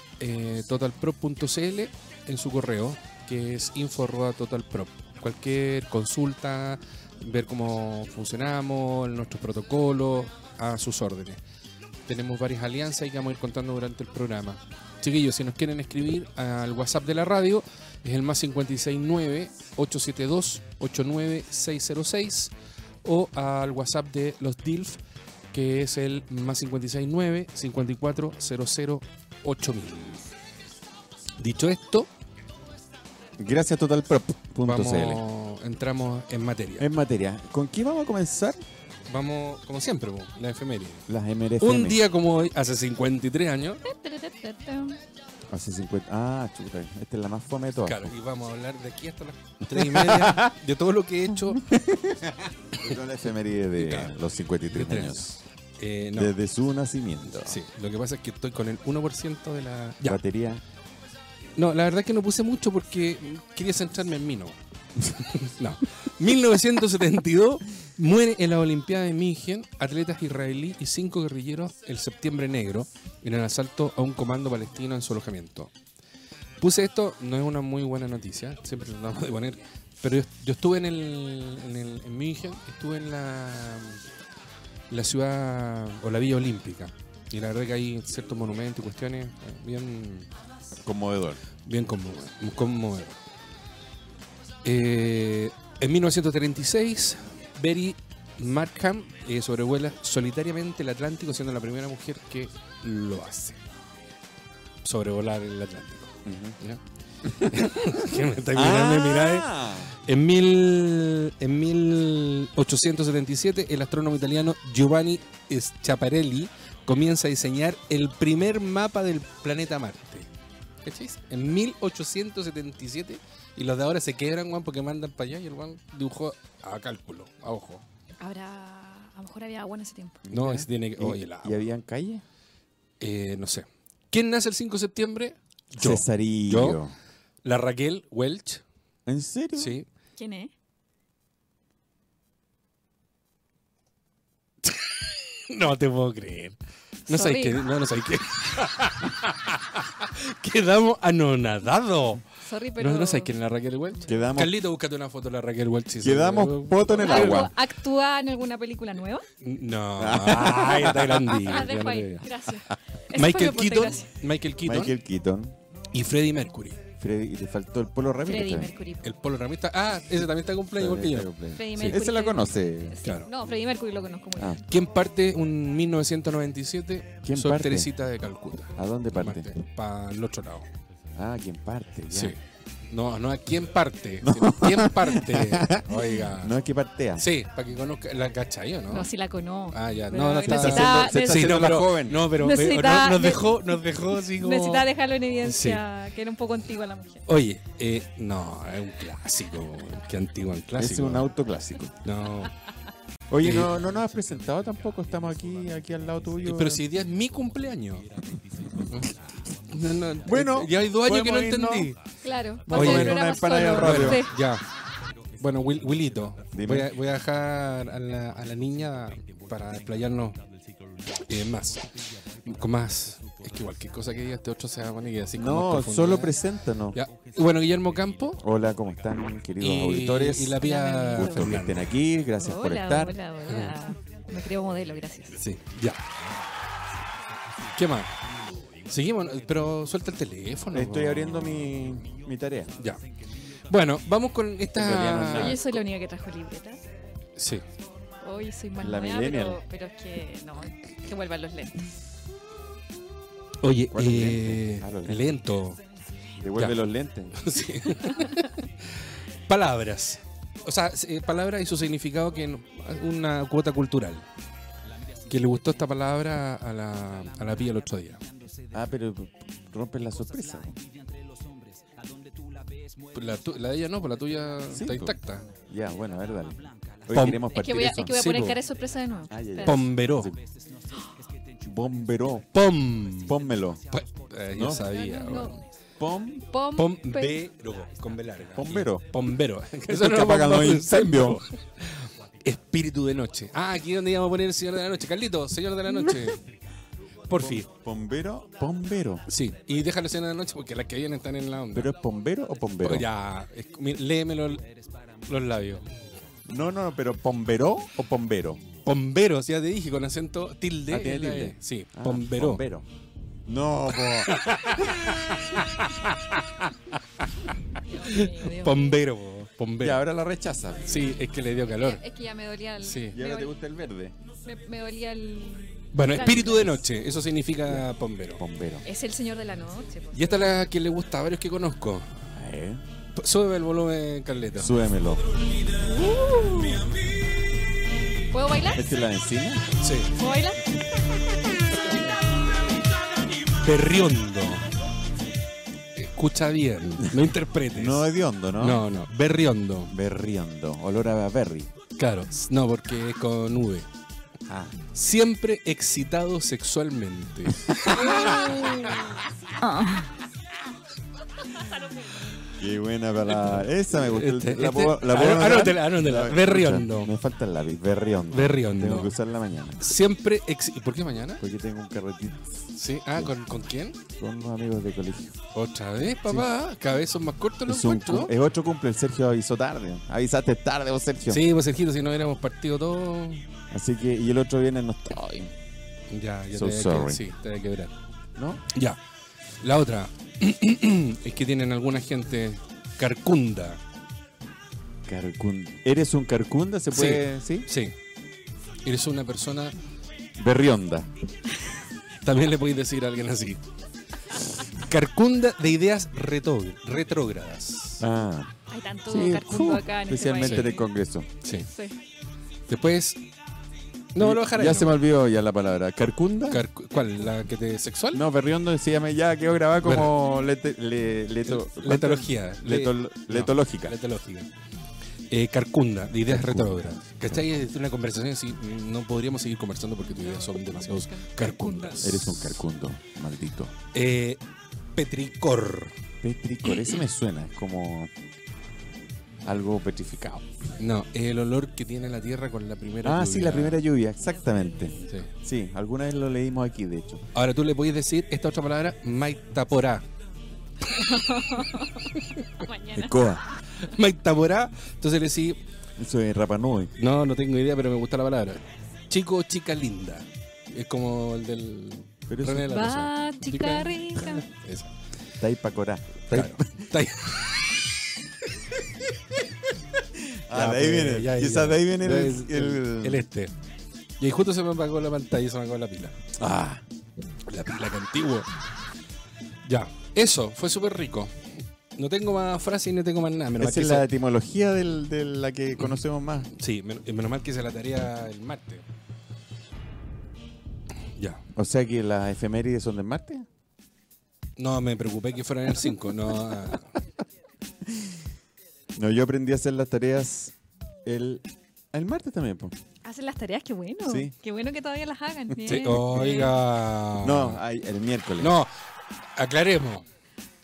eh, www.totalprop.cl en su correo, que es info.totalprop. Cualquier consulta, ver cómo funcionamos, nuestros protocolos, a sus órdenes. Tenemos varias alianzas y que vamos a ir contando durante el programa. Chiquillos, si nos quieren escribir al WhatsApp de la radio, es el más 569-872-89606 o al WhatsApp de los DILF, que es el más 569-54008000. Dicho esto, viene. Gracias, totalprop.cl. vamos, entramos en materia. En materia, ¿con qué vamos a comenzar? Vamos, como siempre, po, la efeméride. Las MRFM. Un día como hoy, hace 53 años, Hace 50. Ah, chuta. Esta es la más fome de todas. claro, y vamos a hablar de aquí hasta las 3 y media de todo lo que he hecho. Esta es la efeméride de Claro. los 53 De tres. años. Eh, no, Desde su nacimiento. sí, lo que pasa es que estoy con el 1% de la... Ya. Batería. No, la verdad es que no puse mucho porque quería centrarme en mí, no. no. 1972 muere en la Olimpiada de München atletas israelí y cinco guerrilleros el septiembre negro en el asalto a un comando palestino en su alojamiento. Puse esto, no es una muy buena noticia, siempre tratamos de poner, pero yo, yo estuve en el, en el en München, estuve en la, la ciudad o la Villa Olímpica y la verdad que hay ciertos monumentos y cuestiones eh, bien Conmovedor. Bien conmovedor. conmovedor. Eh, en 1936, Betty Markham eh, sobrevuela solitariamente el Atlántico, siendo la primera mujer que lo hace. Sobrevolar el Atlántico. ¿ya? Que me estáis mirando y eh. miráis. Ah. En, mil, en 1877, el astrónomo italiano Giovanni Schiaparelli comienza a diseñar el primer mapa del planeta Marte. ¿Cachis? En 1877, y los de ahora se quebran, Juan, porque mandan para allá y el Juan dibujó a cálculo, a ojo. Ahora, a lo mejor había agua en ese tiempo. No, ese tiene que. Eh, ¿Y, Oye, la- ¿Y habían calle? eh, no sé. ¿Quién nace el 5 de septiembre? Yo. Cesarillo. Yo. La Raquel Welch. ¿En serio? Sí. ¿Quién es? No te puedo creer. No Sorry. sabéis qué. No, no sabéis qué. Quedamos anonadados. Sorry, pero. No, no sabéis quién es la Raquel Welch. Quedamos- Carlito, búscate una foto de la Raquel Welch. si se Quedamos puede. poto en el agua. ¿Algo- ¿Actúa en alguna película nueva? No. Ay, está grandísimo, Ah, dejo ahí. grande. Gracias. Ese fue mi Michael aporte, Keaton, gracias. Michael Keaton Michael Keaton. y Freddie Mercury. Freddy, y le faltó el polo rápido. Freddie Mercury. Ah, El polo ramista. Ah, ese también está cumpleaños igual que yo. Freddie Sí. Mercury. Ese la conoce. Sí, Claro. No, Freddie Mercury lo conozco muy Ah, bien. ¿Quién parte en 1997? ¿Quién Sor parte? Teresita de Calcuta. ¿a dónde parte? Para el otro lado. Ah, ¿quién parte? Ya. Sí. No, no, ¿a quién parte? sino ¿Quién parte? Oiga. No es que partea. Sí, para que conozca la cachayo, ¿no? No, sí la conozco. Ah, ya. Pero No, no está necesitaba- haciendo- se está Sí, neces- no, haciendo la pero, joven. no, pero Necesita- pero no- nos ne- dejó, nos dejó así como... Necesitaba dejarlo en evidencia que era un poco antigua la mujer. Oye, eh, no, es un clásico. Qué antiguo el clásico. es un auto clásico. No. Oye, Sí. no, no nos has presentado tampoco. Estamos aquí, aquí al lado tuyo. Pero si hoy día es mi cumpleaños. No, no, Bueno, eh, ya hay dos años que no podemos irnos. entendí. Claro. a porque el comer una programa empanada solo- de radio. Sí. Ya. Bueno, Wil- Wilito, Dime. voy a, voy a dejar a la, a la niña para desplayarnos eh, más. Con más. Es que cualquier cosa que diga este otro se va a poner así con más No, profundidad. solo preséntanos. Ya. Bueno, Guillermo Campo Hola, ¿cómo están, queridos y, auditores? y la Hola, Pía bienvenido. Gusto que Fernández. estén aquí, gracias por Hola, estar. hola, Ah. hola. Me creo modelo, gracias. Sí, ya. ¿Qué más? Seguimos, pero suelta el teléfono. Estoy po. abriendo mi, mi tarea. Ya. Bueno, vamos con En realidad no es esta. nada. Yo soy la única que trajo libreta. Sí. Hoy soy más La nueva, millennial. pero, pero es que no, que vuelvan los lentes. Oye, ¿Cuál es eh, lento? Ah, los lento. Devuelve Ya. los lentes. Pues Sí. palabras. O sea, eh, palabras y su significado que no- una cuota cultural. Que le gustó esta palabra a la, a la pía el otro día. Ah, pero rompen la sorpresa. La, tu- la de ella no, pero la tuya Sí, está po. intacta. Ya, bueno, a ver, dale. Hoy Pom. queremos Es que partir voy a, eso. es que voy a Sí, poner po. cara de sorpresa de nuevo. Ah, ya, ya. Espera. Pomberó. Bomberó. Pom. Pónmelo. Po- eh, yo No. sabía. No, no, bueno. no. Pom. Pom- pe- Pombero, con B larga. Pombero. Pombero. Eso que apagan los incendios. Espíritu de noche. Ah, aquí es donde íbamos a poner el señor de la noche. Carlito, señor de la noche. Por fin. Pombero. Pombero. Sí. Y déjalo señor de la noche porque las que vienen están en la onda. ¿Pero es pombero o pombero? Oh, ya, es- mi- léeme los, los labios. No, no, no, pero pomberó o pombero. Pombero, ya te dije, con acento tilde. Ah, tiene en la tilde. E. Sí, Ah, pombero. pombero. No, po. Dios mío, Dios mío. Pombero, po, pombero. y ahora la rechaza. Sí, es que le dio calor. Es que ya me dolía el. Sí. Y Me, ahora te dol- gusta el verde. me- me dolía el. Bueno, Claro. espíritu de noche, eso significa pombero. Pombero. Es el señor de la noche. po. Y esta es la que le gusta a varios que conozco. A ver. P- Sube el volumen, Carleta. Súbemelo. ¿Puedo bailar? ¿Esta ¿Este es la encina? Sí. ¿Puedo bailar? Berriondo. Escucha bien, no interpretes. No, hediondo, ¿no? no, no. Berriondo. Berriando. Olor a berry. Claro, no, porque es con V. Ah. Siempre excitado sexualmente. Qué buena palabra. Esa me gustó. Este, la puedo, este. la puedo Anó- anotar? anótela, anótela. La- Berriondo. escucha, Me falta el lápiz. Berriondo. Berriondo. Tengo que usarla mañana. Siempre ex... ¿Y por qué mañana? Porque tengo un carretito Sí. Ah, ¿con, con quién? con unos amigos de colegio. Otra vez, papá. Cada vez son más cortos los Es, un, encuentros. cu- es otro cumple. El Sergio avisó tarde. Avisaste tarde vos, Sergio. Sí, pues Sergito, si no hubiéramos partido todo. Así que, y el otro viene no estoy. Ya, ya So te voy a sorry. que- sí, te voy a quebrar. ¿No? Ya. La otra es que tienen alguna gente carcunda. Carcunda. ¿Eres un carcunda? ¿Se Sí. puede? Sí. Sí. Eres una persona. Berrionda. También le podéis decir a alguien así. Carcunda de ideas retó- retrógradas. Ah. Hay tanto Sí, carcundo fu, acá en especialmente en este el país. Congreso. Sí. Sí. Después. No, lo bajaré. Ya se me olvidó ya la palabra. ¿Carcunda? ¿Cuál? ¿La que te sexual? no, Berriondo decíame ya quedó grabada como lete- le- leto- Letología. letol- Le- letológica. Letológica. Eh, carcunda, de ideas retrógradas. ¿Cachai? Es una conversación así. mm, No podríamos seguir conversando porque tus ideas son demasiado carcundas. Eres un carcundo, maldito. Eh, petricor. Petricor, ese me suena, es como algo petrificado. No, el olor que tiene la tierra con la primera. Ah, lluvia. sí, la primera lluvia, exactamente. Sí. Sí, alguna vez lo leímos aquí, de hecho. Ahora tú le podés decir esta otra palabra, maitaporá. Mañana. Escoa, Maitaporá. Entonces le decís, eso es Rapa Nui. no, no tengo idea, pero me gusta la palabra. Chico o chica linda. Es como el del. Pero eso- René de la Va, Rosa. chica rica. Esa. Taipacorá. Claro. Está ahí. Ah, Ya, de ahí pues, viene, ya, quizás ya. de ahí viene el... Es- el- el este. Y ahí justo se me apagó la pantalla, se me apagó la pila. Ah, La pila que antigua. Ya, eso, fue súper rico. No tengo más frases y no tengo más nada. Menos mal esa que es la hice- etimología del- de la que conocemos más. Sí, men- menos mal que hice la tarea el martes. Ya. O sea que las efemérides son del martes. No, me preocupé que fueran el 5. No, ah, No, yo aprendí a hacer las tareas el, el martes también, po. Hacen las tareas, qué bueno. Sí. Qué bueno que todavía las hagan. sí, bien. oiga. No, ay, el miércoles. No, Aclaremos.